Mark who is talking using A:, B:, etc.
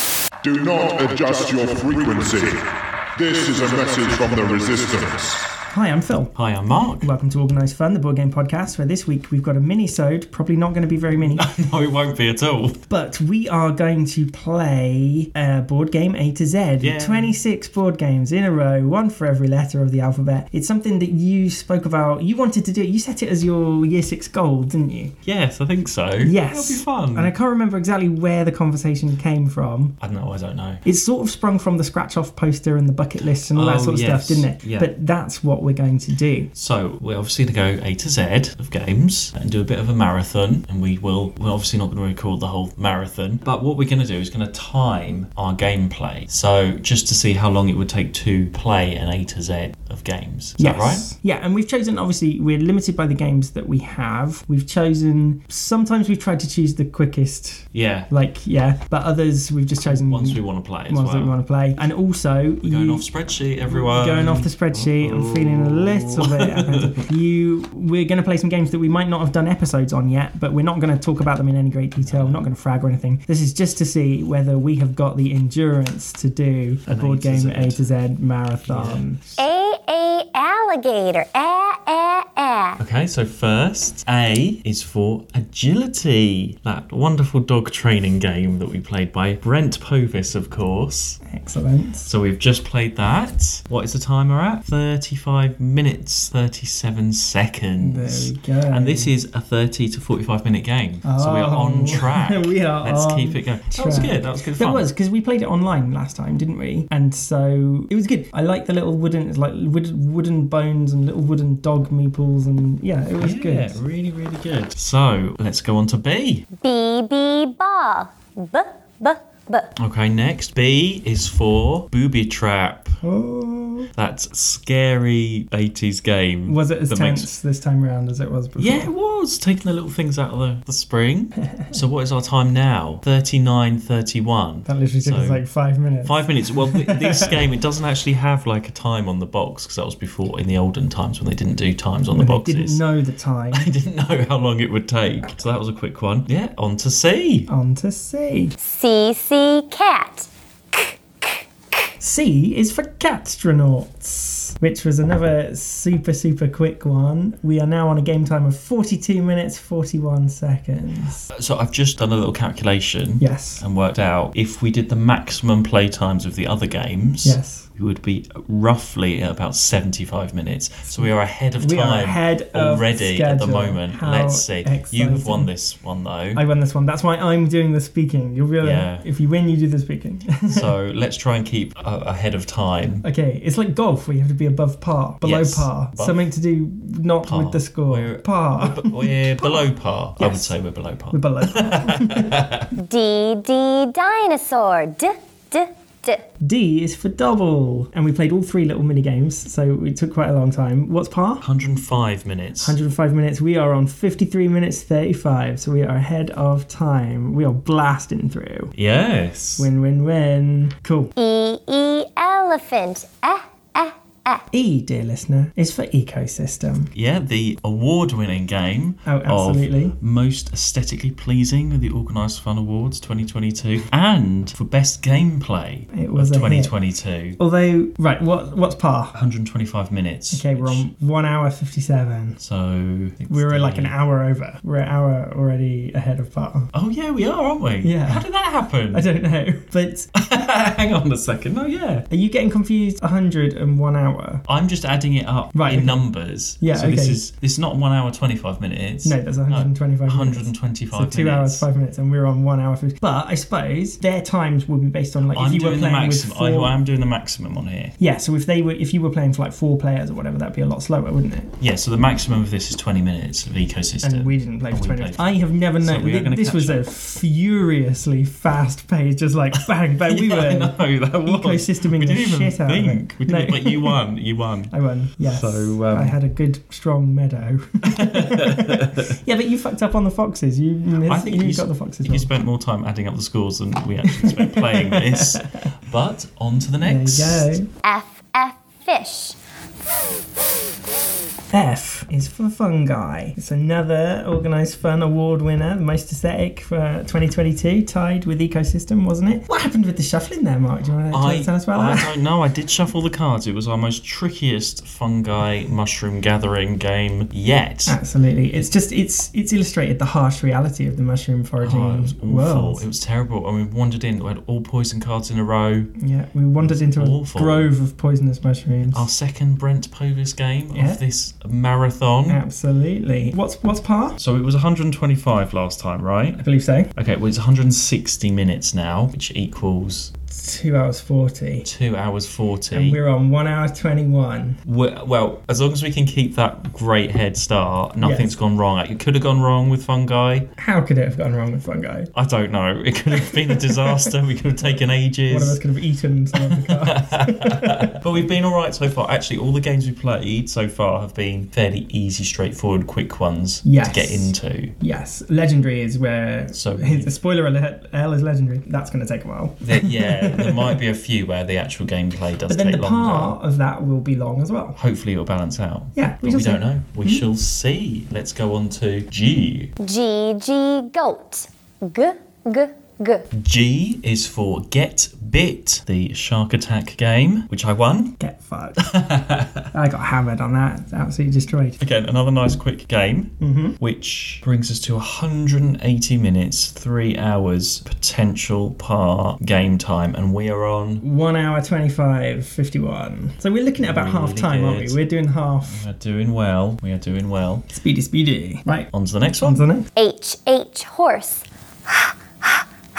A: Do not adjust your frequency. This is a message from the resistance.
B: Hi, I'm Phil.
C: Hi, I'm Mark.
B: Welcome to Organised Fun, the board game podcast, where this week we've got a mini-sode, probably not going to be very many,
C: No, it won't be at all.
B: but we are going to play a board game A to Z.
C: Yay.
B: 26 board games in a row, one for every letter of the alphabet. It's something that you spoke about, you wanted to do it, you set it as your year six goal, didn't you?
C: Yes, I think so.
B: Yes.
C: It'll be fun.
B: And I can't remember exactly where the conversation came from.
C: I don't know, I don't know.
B: It's sort of sprung from the scratch off poster and the bucket list and all that
C: Oh,
B: sort of
C: yes.
B: stuff, didn't it?
C: Yeah.
B: But that's what we're going to do.
C: So we're obviously going to go A to Z of games and do a bit of a marathon. And we will, we're obviously not going to record the whole marathon. But what we're going to do is going to time our gameplay. So just to see how long it would take to play an A to Z of games. Is that right?
B: Yeah, and we've chosen obviously we're limited by the games that we have. We've chosen sometimes we've tried to choose the quickest,
C: Yeah.
B: like yeah, but others we've just chosen
C: Ones we want to play as
B: ones
C: well.
B: that we want to play. And also
C: We're going off spreadsheet, everyone.
B: going off the spreadsheet. I'm feeling a little bit. apprehensive. you, we're going to play some games that we might not have done episodes on yet, but we're not going to talk about them in any great detail. We're not going to frag or anything. This is just to see whether we have got the endurance to do a board
C: to
B: game
C: Z.
B: A to Z marathon.
D: A A alligator. Ah ah ah.
C: Okay, so first, A is for agility. That wonderful dog training game that we played by Brent Povis, of course.
B: Excellent.
C: So we've just played that. What is the timer at? 35 minutes, 37 seconds.
B: There we go.
C: And this is a 30 to 45 minute game. so we are
B: Oh,
C: on track.
B: we are
C: Let's
B: on
C: keep it going. That was
B: track.
C: good. That was good
B: That
C: fun.
B: was because we played it online last time, didn't we? And so it was good. I like the little wooden, like wood, wooden bones and little wooden dog meeples, and yeah, it was
C: yeah,
B: good.
C: really, really good. So let's go on to B.
D: B B ball. B B B.
C: Okay, next. B is for booby trap.
B: Oh.
C: That scary 80s game.
B: Was it as
C: that
B: tense
C: makes-
B: this time around as it was before?
C: Yeah, it was. Taking the little things out of the, the spring. so what is our time now? 39.31.
B: That literally took
C: So-
B: us like five minutes.
C: Five minutes. Well, th- this game, it doesn't actually have like a time on the box because that was before in the olden times when they didn't do times on the
B: When I
C: boxes.
B: didn't know the time.
C: They didn't know how long it would take. So that was a quick one. Yeah, on to C.
B: On to C.
D: C C cat.
B: C is for Catronauts, which was another super, super quick one. We are now on a game time of 42 minutes, 41 seconds.
C: So I've just done a little calculation.
B: Yes.
C: And worked out if we did the maximum play times of the other games,
B: Yes.
C: we would be roughly at about 75 minutes. So we are ahead of
B: We are
C: time
B: ahead of
C: already at the
B: schedule.
C: moment.
B: How
C: Let's see. You have
B: exciting.
C: won this one though.
B: I won this one. That's why I'm doing the speaking. You'll realize
C: Yeah.
B: if you win, you do the speaking.
C: so let's try and keep uh, ahead of time.
B: okay, it's like golf where you have to be above par, below
C: Yes,
B: par.
C: above.
B: Something to do not
C: Par.
B: with the score.
C: We're-
B: par.
C: But we're below par. I would
B: Yes.
C: say we're below par.
B: We're below par.
D: D D dinosaur. D D D.
B: D is for double. And we played all three little mini games, so it took quite a long time. What's par?
C: 105 minutes.
B: 105 minutes. We are on 53 minutes 35, so we are ahead of time. We are blasting through.
C: Yes.
B: Win, win, win. Cool.
D: E E elephant. Ah ah ah.
B: E, dear listener, is for ecosystem.
C: Yeah, the award winning game
B: Oh, absolutely.
C: of Most Aesthetically Pleasing of the Organised Fun Awards 2022 and for Best Gameplay
B: It was
C: of
B: a hit.
C: 2022.
B: Although, right, what what's par?
C: 125 minutes.
B: Okay, we're on 1 hour 57.
C: So. it's
B: We were
C: the-
B: like an hour over. We're an hour already ahead of par.
C: Oh, yeah, we are, aren't we?
B: Yeah.
C: How did that happen?
B: I don't know. But
C: Hang on a second. Oh, yeah.
B: are you getting confused? 100 and 1 hour?
C: I'm just adding it up
B: Right,
C: in
B: okay.
C: numbers.
B: Yeah,
C: So this
B: okay.
C: is this is not one hour twenty five minutes.
B: No, that's 125 minutes.
C: 125
B: So two
C: minutes.
B: hours, five minutes, and we're on one hour. 50. But I suppose their times will be based on like
C: I'm
B: if you were
C: doing the
B: playing
C: maximum.
B: with four.
C: I, I am doing the maximum on here.
B: yeah, so if they were, if you were playing for like four players or whatever, that'd be a lot slower, wouldn't it?
C: Yeah, so the maximum of this is 20 minutes of ecosystem.
B: And we didn't play
C: And
B: for
C: we
B: twenty.
C: played-
B: I have never
C: So
B: known.
C: we are
B: thi-
C: gonna
B: this was
C: catch
B: a
C: up.
B: furiously fast pace, just like bang, bang. we
C: Yeah, I
B: were.
C: know, that was.
B: ecosysteming
C: we
B: the
C: didn't even
B: shit out of it.
C: think. We
B: No.
C: didn't, But you won. You won.
B: I won. Yes.
C: So, um,
B: I had a good strong meadow. yeah, but you fucked up on the foxes. You missed,
C: I think
B: you,
C: you
B: got
C: s-
B: the foxes.
C: You
B: wrong.
C: spent more time adding up the scores than we actually spent playing this. But on to the
B: there
C: next.
B: you go.
D: F F fish.
B: F is for fungi. It's another Organised Fun Award winner, the most aesthetic for 2022, tied with Ecosystem, wasn't it? What happened with the shuffling there, Mark? Do you want to
C: I,
B: tell us about
C: I
B: that?
C: don't know. I did shuffle the cards. It was our most trickiest fungi mushroom gathering game yet.
B: Absolutely. It's just it's it's illustrated the harsh reality of the mushroom foraging
C: Oh, it was awful.
B: world.
C: It was terrible. And we wandered in. We had all poison cards in a row.
B: yeah, we wandered into a
C: Awful.
B: grove of poisonous mushrooms.
C: Our second Brent Povis game
B: Yeah.
C: of this marathon.
B: Absolutely. What's what's par?
C: So it was 125 last time, right?
B: I believe so.
C: Okay, well, it's 160 minutes now, which equals
B: Two hours forty.
C: 2 hours 40.
B: And we're on one hour twenty-one.
C: We- Well, as long as we can keep that great head start, nothing's
B: Yes.
C: gone wrong. It could have gone wrong with fungi.
B: How could it have gone wrong with fungi?
C: I don't know. It could have been a disaster. we could have taken
B: One of us
C: ages.
B: could have eaten some of the cards.
C: But we've been all right so far. Actually, all the games we've played so far have been fairly easy, straightforward, quick ones
B: Yes.
C: to get into.
B: yes, legendary is where.
C: So-
B: the spoiler alert: L is legendary. That's going to take a while.
C: There- yeah, there might be a few where the actual gameplay does
B: But then
C: take
B: the
C: longer.
B: par of that will be long as well.
C: Hopefully, it'll balance out.
B: Yeah,
C: But we
B: shall
C: don't
B: see. Mm-hmm.
C: know. We shall see. Let's go on to G.
D: G, G, goat. G, G, G.
C: G is for Get Bit, the Shark Attack game, which I won.
B: Get fucked. I got hammered on that. Absolutely destroyed.
C: Again, another nice quick game,
B: Mm-hmm.
C: which brings us to 180 minutes, three hours potential par game time, and we are on.
B: One hour 25, 51. So we're looking at about half
C: Really
B: time, aren't
C: good.
B: we? We're doing half.
C: We are doing well. We are doing well.
B: Speedy, speedy. Right.
C: On to the next
B: On
C: one.
B: to the next.
D: H, H, horse.